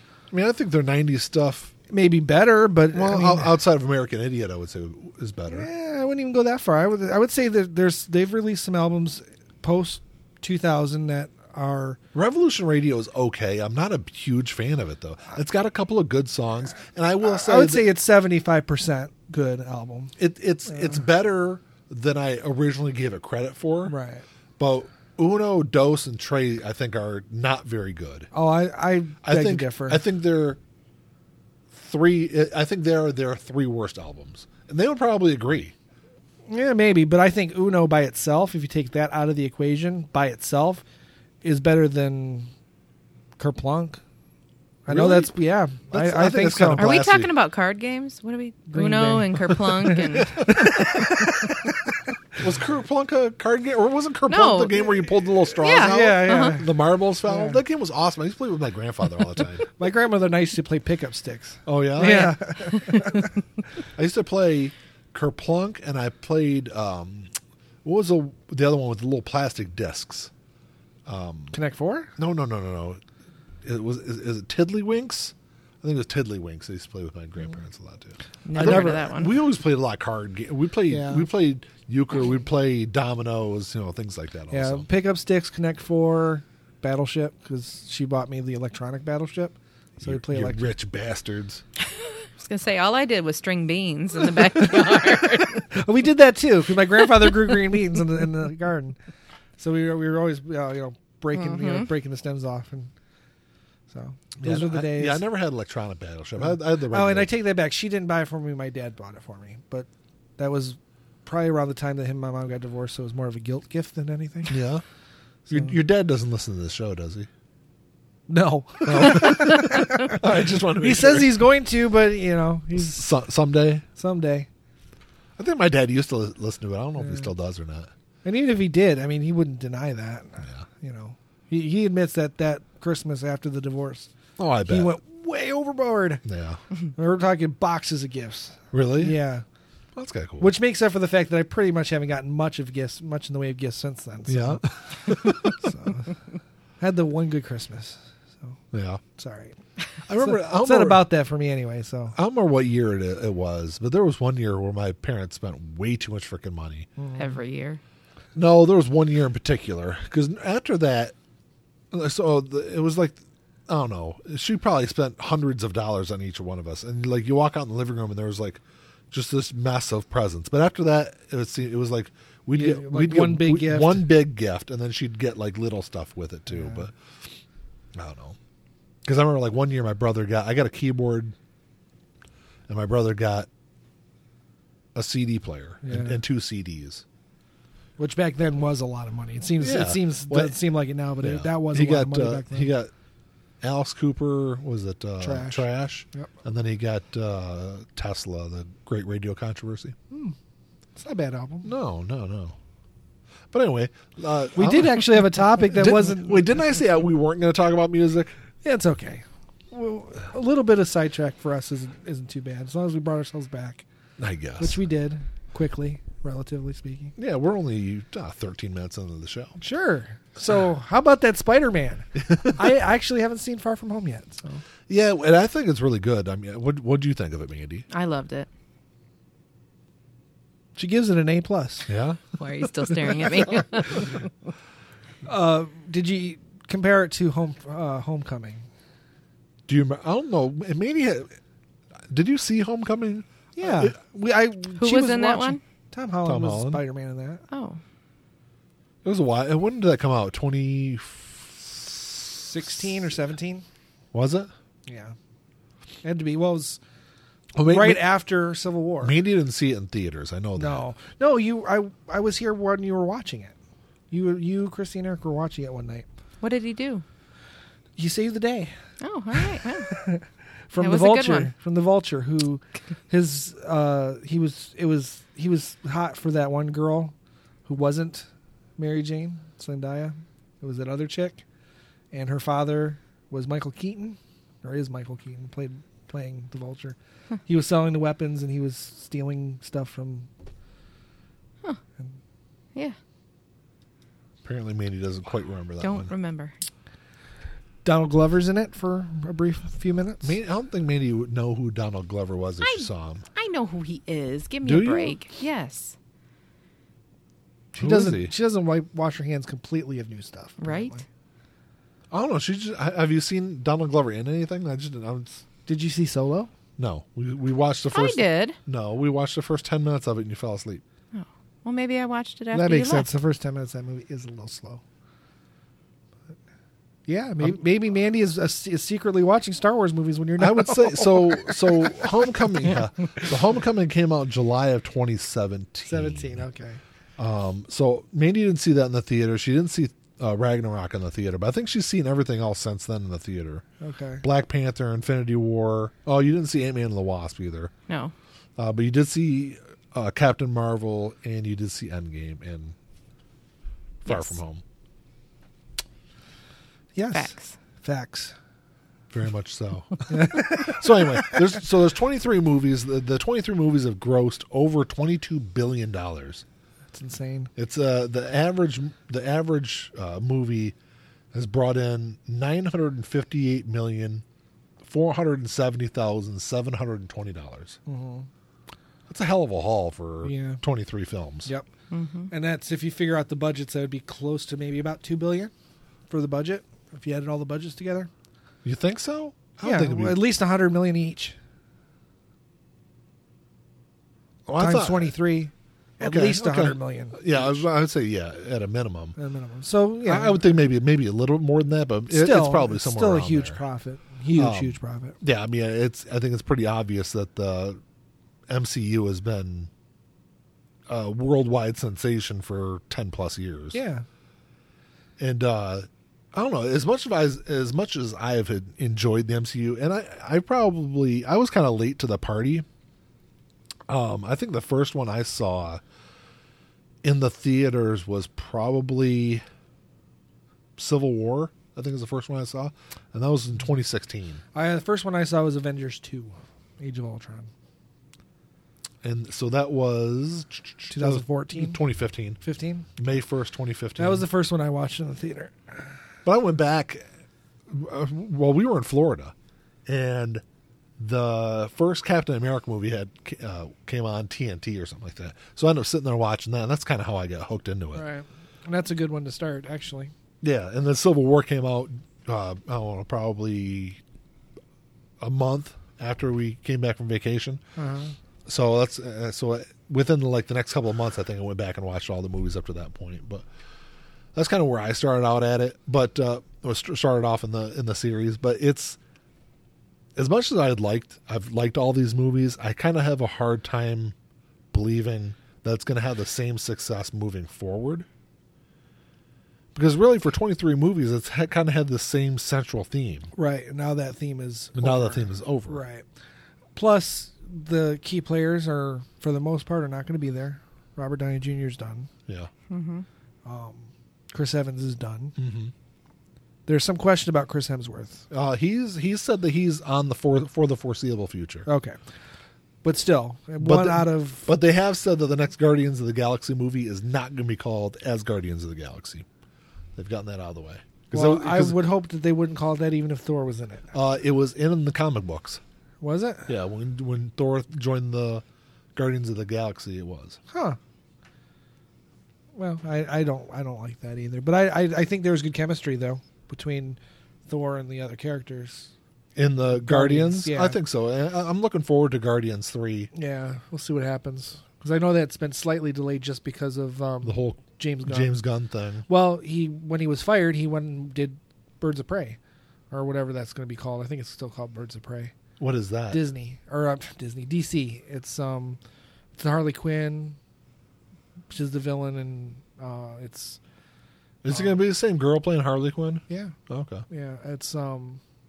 I mean, I think their '90s stuff, Maybe better, but well, I mean, out- outside of American Idiot, I would say is better. eh, I wouldn't even go that far. I would I would say that there's they've released some albums post 2000 that are Revolution Radio is okay. I'm not a huge fan of it though. It's got a couple of good songs, and I will say I would that- say it's 75 percent good album. It, it's it's better than I originally gave it credit for. Right. But Uno, Dos, and Trey, I think, are not very good. Oh, I I, I beg to think differ. I think they're three. I think they are their three worst albums. and they would probably agree. Yeah, maybe, but I think Uno by itself, if you take that out of the equation by itself, is better than Kerplunk. I know Really? that's yeah. That's- I, I, I think think, that's so. kinda Are we Blasphemy. talking about card games? What are we? Green Uno Day. and Kerplunk and Was Kerplunk a card game, or wasn't Kerplunk No. the game where you pulled the little straws Yeah. out? Yeah, yeah. Uh-huh. The marbles fell. Yeah. That game was awesome. I used to play it with my grandfather all the time. My grandmother and I used to play pickup sticks. oh yeah, yeah, I used to play Kerplunk, and I played um, what was the the other one with the little plastic discs? Connect Four. No, no, no, no, no. It was is, is it Tiddlywinks? I think it was Tiddlywinks. I used to play with my grandparents a lot too. never, heard of that one. We always played a lot of card games. We played Yeah. we played euchre. We played dominoes. You know things like that. Yeah, Also, pickup sticks, Connect Four, Battleship, because she bought me the electronic Battleship, so we you, play you electric. rich bastards. I was gonna say all I did was string beans in the backyard. Oh, we did that too because my grandfather grew green beans in the, in the garden, so we were, we were always uh, you know breaking you know Mhm. breaking the stems off and so Mm-hmm. Yeah, those were the I, days. Yeah, I never had electronic battleship. I had, I had the oh, and regular- I take that back. She didn't buy it for me. My dad bought it for me, but that was probably around the time that him and my mom got divorced, so it was more of a guilt gift than anything. yeah. Your, your dad doesn't listen to this show, does he? No, I just want to. he says he's going to, but you know he's so, someday. someday. I think my dad used to li- listen to it. I don't know if he Yeah. still does or not. And even if he did, I mean, he wouldn't deny that. You know, he he admits that that Christmas after the divorce, Oh, I bet. he went way overboard. yeah. We were talking boxes of gifts. Really? Yeah. That's kind of cool. Which makes up for the fact that I pretty much haven't gotten much of gifts, much in the way of gifts since then. So, Yeah. so. had the one good Christmas. So Yeah. sorry. I remember. I it's not remember- about that for me anyway. So I don't remember what year it, it was, but there was one year where my parents spent way too much freaking money. Every year, No, there was one year in particular because after that, so the, it was like I don't know. She probably spent hundreds of dollars on each one of us, and like you walk out in the living room and there was like just this mess of presents. But after that, it was it was like we'd Yeah, get like we'd one get, big we- gift. one big gift, and then she'd get like little stuff with it too. But I don't know because I remember like one year my brother got I got a keyboard, and my brother got a CD player and, Yeah. and two CDs. which back then was a lot of money. It seems Yeah. it seems Well, doesn't seem like it now, but Yeah. it, that was he a lot got of money uh, back then. he got Alice Cooper was it uh, Trash. Trash, Yep. and then he got uh, Tesla, the great radio controversy. it's not a bad album. No, no, no. But anyway, uh, We I- did actually have a topic that didn't- wasn't. Wait, didn't I say uh, we weren't going to talk about music? Yeah, it's okay. Well, a little bit of sidetrack for us isn't isn't too bad as long as we brought ourselves back, I guess. which we did quickly, relatively speaking. yeah, we're only uh, 13 minutes into the show. Sure. So, how about that Spider Man? I actually haven't seen Far From Home yet. So, Yeah, and I think it's really good. I mean, what what do you think of it, Mandy? I loved it. she gives it an A plus. Yeah. Why are you still staring at me? Uh, did you compare it to Home uh, Homecoming? Do you? rem- I don't know. Mandy, had- did you see Homecoming? Yeah, Uh, we. I Who she was in that watching- one? Tom Holland Tom was Holland. Spider Man in that. Oh, It was a while. When did that come out? 2016. Sixteen or seventeen? Was it? Yeah, had to be. Well, it was Oh, wait, right wait, after Civil War. Mandy didn't see it in theaters. I know that. No, no, you. I I was here when you were watching it. You, you, Christy, and Eric were watching it one night. what did he do? You saved the day. Oh, all right. well. from the That was a good vulture one. from the vulture who his uh he was it was he was hot for that one girl who wasn't mary jane zendaya it was that other chick and her father was michael keaton or is michael keaton played playing the vulture he was selling the weapons and he was stealing stuff from Yeah, Apparently, Mandy doesn't quite remember that don't one. remember. donald glover's in it for a brief few minutes Man- I don't think Mandy would know who Donald Glover was if she I- saw him. I know who he is. Give me Do a you? break. Yes. she Who is doesn't he? she doesn't wipe, wash her hands completely of new stuff Right? apparently. I don't know. She just, ha- have you seen Donald Glover in anything? I just I'm, s- did you see solo no. We we watched the first. I did. No, we watched the first ten minutes of it and you fell asleep. Oh. Well, maybe I watched it after that makes you sense. left. The first ten minutes of that movie is a little slow. But Yeah, maybe, maybe Mandy is, uh, is secretly watching Star Wars movies when you're not. I would say so. So Homecoming, yeah. so Homecoming came out in July of 2017. seventeen. Okay, Um, so Mandy didn't see that in the theater. She didn't see uh, Ragnarok in the theater, but I think she's seen everything else since then in the theater. okay. Black Panther, Infinity War. Oh, you didn't see Ant Man and the Wasp either, No. uh, but you did see uh, Captain Marvel and you did see Endgame and Far Yes. From Home. Yes, Facts. Facts. Very much so. so anyway, there's so there's 23 movies. The, the 23 movies have grossed over 22 billion dollars. That's insane. It's uh the average the average uh, movie has brought in nine hundred and fifty eight million four hundred and seventy thousand seven hundred and twenty dollars. That's a hell of a haul for Mm-hmm. Yeah. twenty three films. Yep. Mm-hmm. And that's if you figure out the budgets, that would be close to maybe about two billion for the budget if you added all the budgets together. You think so? I don't yeah, think it'd be- well, at least a hundred million each Oh, I times thought- twenty three. At Okay, least a okay. hundred million Yeah, I was- I'd say yeah at a minimum. at minimum. So yeah, I, I would think maybe maybe a little more than that, but it- still, it's probably somewhere still a around huge there. profit. Huge, Um, huge profit. Yeah, I mean, it's. I think it's pretty obvious that the MCU has been a worldwide sensation for ten plus years. Yeah. and uh, I don't know as much of I, as much as I have had enjoyed the MCU, and I, I probably I was kind of late to the party. Um, I think the first one I saw in the theaters was probably Civil War. I think is the first one I saw, and that was in 2016. I the first one I saw was Avengers two, Age of Ultron. And so that was 2014? 2015, Fifteen. May 1st, 2015. That was the first one I watched in the theater. but I went back. uh, Well, we were in Florida, and the first Captain America movie had uh, came on TNT or something like that. So I ended up sitting there watching that, and that's kind of how I got hooked into it. Right. And that's a good one to start, actually. Yeah, and then Civil War came out. Uh, I don't know, probably a month after we came back from vacation. Uh-huh. so that's uh, so within like the next couple of months i think i went back and watched all the movies up to that point but that's kind of where i started out at it but uh or st- started off in the in the series but it's as much as i had liked i've liked all these movies i kind of have a hard time believing that it's going to have the same success moving forward because really for 23 movies it's kind of had the same central theme Right. and Now that theme is but now over. that theme is over Right. Plus, the key players are, for the most part, are not going to be there. Robert Downey Jr. is done. yeah Um, Chris Evans is done. mm-hmm. There's some question about Chris Hemsworth. Uh, he's he said that he's on the for for the foreseeable future. Okay. But still, Uh, one the- out of. But they have said that the next Guardians of the Galaxy movie is not going to be called as Guardians of the Galaxy. They've gotten that out of the way because well, I would hope that they wouldn't call it that even if Thor was in it. uh, it was in the comic books. Was it? Yeah, when when Thor joined the Guardians of the Galaxy, it was. Huh. Well, I, I don't I don't like that either. But I, I I think there was good chemistry though between Thor and the other characters. In the Guardians, Guardians, yeah. I think so. I, I'm looking forward to Guardians three. Yeah, we'll see what happens because I know that's been slightly delayed just because of um, The whole James Gunn. James Gunn thing. Well, he when he was fired, he went and did Birds of Prey, or whatever that's going to be called. I think it's still called Birds of Prey. What is that? Disney or uh, Disney DC. It's um, it's Harley Quinn. She's the villain, and uh, it's Is it going to be the same girl playing Harley Quinn? yeah, Okay, yeah, it's um,